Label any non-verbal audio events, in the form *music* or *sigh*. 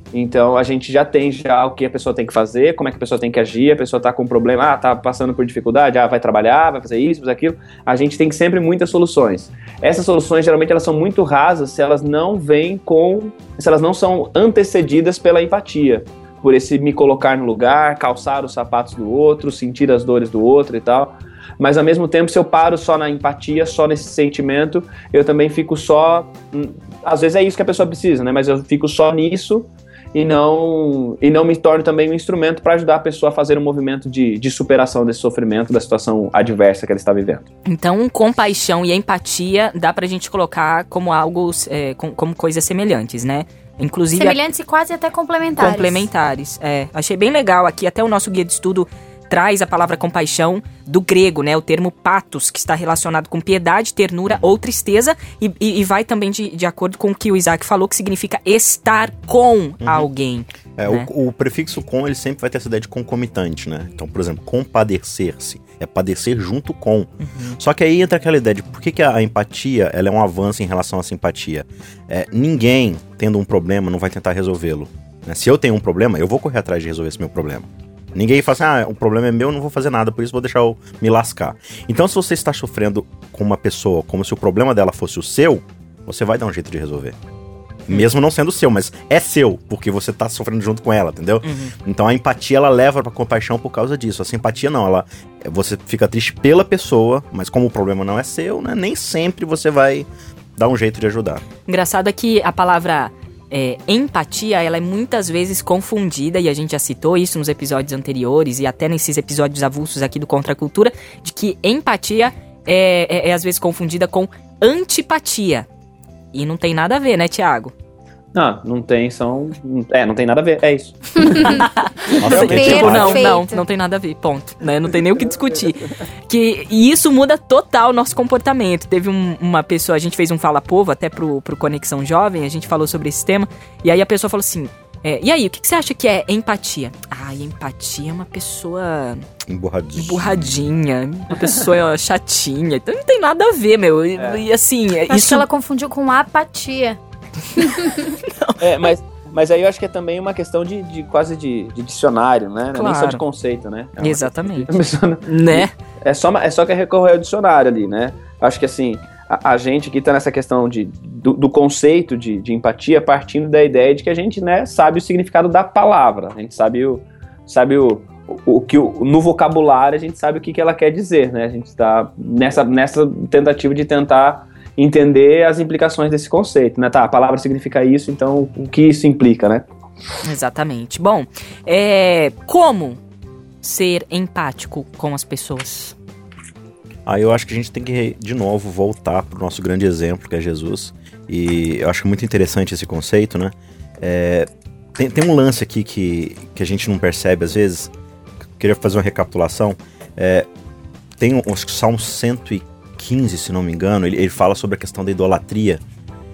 Então a gente já tem já o que a pessoa tem que fazer, como é que a pessoa tem que agir, a pessoa está com um problema, ah, tá passando por dificuldade, ah, vai trabalhar, vai fazer isso, fazer aquilo. A gente tem sempre muitas soluções. Essas soluções geralmente elas são muito rasas se elas não vêm com, se elas não são antecedidas pela empatia por esse me colocar no lugar, calçar os sapatos do outro, sentir as dores do outro e tal. Mas ao mesmo tempo, se eu paro só na empatia, só nesse sentimento, eu também fico só. Hum, às vezes é isso que a pessoa precisa, né? Mas eu fico só nisso e não e não me torno também um instrumento para ajudar a pessoa a fazer um movimento de, de superação desse sofrimento, da situação adversa que ela está vivendo. Então, compaixão e empatia dá para a gente colocar como algo, é, com, como coisas semelhantes, né? Inclusive. Semelhantes e quase até complementares. Complementares, é. Achei bem legal aqui, até o nosso guia de estudo traz a palavra compaixão do grego, né? O termo patos, que está relacionado com piedade, ternura ou tristeza, e, e, e vai também de, de acordo com o que o Isaac falou, que significa estar com uhum. alguém. É, né? o, o, prefixo com, ele sempre vai ter essa ideia de concomitante, né? Então, por exemplo, compadecer-se é padecer junto com. Uhum. Só que aí entra aquela ideia de por que, que a empatia ela é um avanço em relação à simpatia. É, ninguém, tendo um problema, não vai tentar resolvê-lo. Né? Se eu tenho um problema, eu vou correr atrás de resolver esse meu problema. Ninguém fala assim, ah, o problema é meu, não vou fazer nada, por isso vou deixar eu me lascar. Então, se você está sofrendo com uma pessoa como se o problema dela fosse o seu, você vai dar um jeito de resolver. Mesmo não sendo seu, mas é seu, porque você tá sofrendo junto com ela, entendeu? Uhum. Então a empatia ela leva pra compaixão por causa disso. A simpatia não, ela você fica triste pela pessoa, mas como o problema não é seu, né? Nem sempre você vai dar um jeito de ajudar. Engraçado é que a palavra é, empatia, ela é muitas vezes confundida, e a gente já citou isso nos episódios anteriores e até nesses episódios avulsos aqui do Contra a Cultura, de que empatia é, é, é às vezes confundida com antipatia. E não tem nada a ver, né, Tiago? Não, não tem, são. É, não tem nada a ver, é isso. *laughs* Nossa, tipo, não, não, não tem nada a ver, ponto. Né? Não tem nem o que discutir. Que, e isso muda total o nosso comportamento. Teve um, uma pessoa, a gente fez um Fala Povo até pro, pro Conexão Jovem, a gente falou sobre esse tema, e aí a pessoa falou assim: é, e aí, o que, que, você acha que é empatia? Ah, empatia é uma pessoa. Emburradinha. Emburradinha, uma pessoa chatinha. Então não tem nada a ver, meu. E, é. e assim. Acho isso... que ela confundiu com apatia. *laughs* é, mas. Mas aí eu acho que é também uma questão de, de quase de, de, dicionário, né? Claro. Nem só de conceito, né? É Exatamente. né? É só, é só que recorrer ao dicionário ali, né? Acho que assim, a, a gente que está nessa questão de, do, do conceito de, de, empatia partindo da ideia de que a gente né, sabe o significado da palavra, a gente sabe o, sabe o, o, o que o, no vocabulário a gente sabe o que, que ela quer dizer, né? A gente está nessa, nessa tentativa de tentar entender as implicações desse conceito, né? Tá, a palavra significa isso, então o que isso implica, né? Exatamente. Bom, é, como ser empático com as pessoas? Aí eu acho que a gente tem que, de novo, voltar para o nosso grande exemplo, que é Jesus. E eu acho muito interessante esse conceito, né? É, tem, tem, um lance aqui que, que a gente não percebe às vezes. Queria fazer uma recapitulação. É, tem o Salmo 115, se não me engano, ele, ele fala sobre a questão da idolatria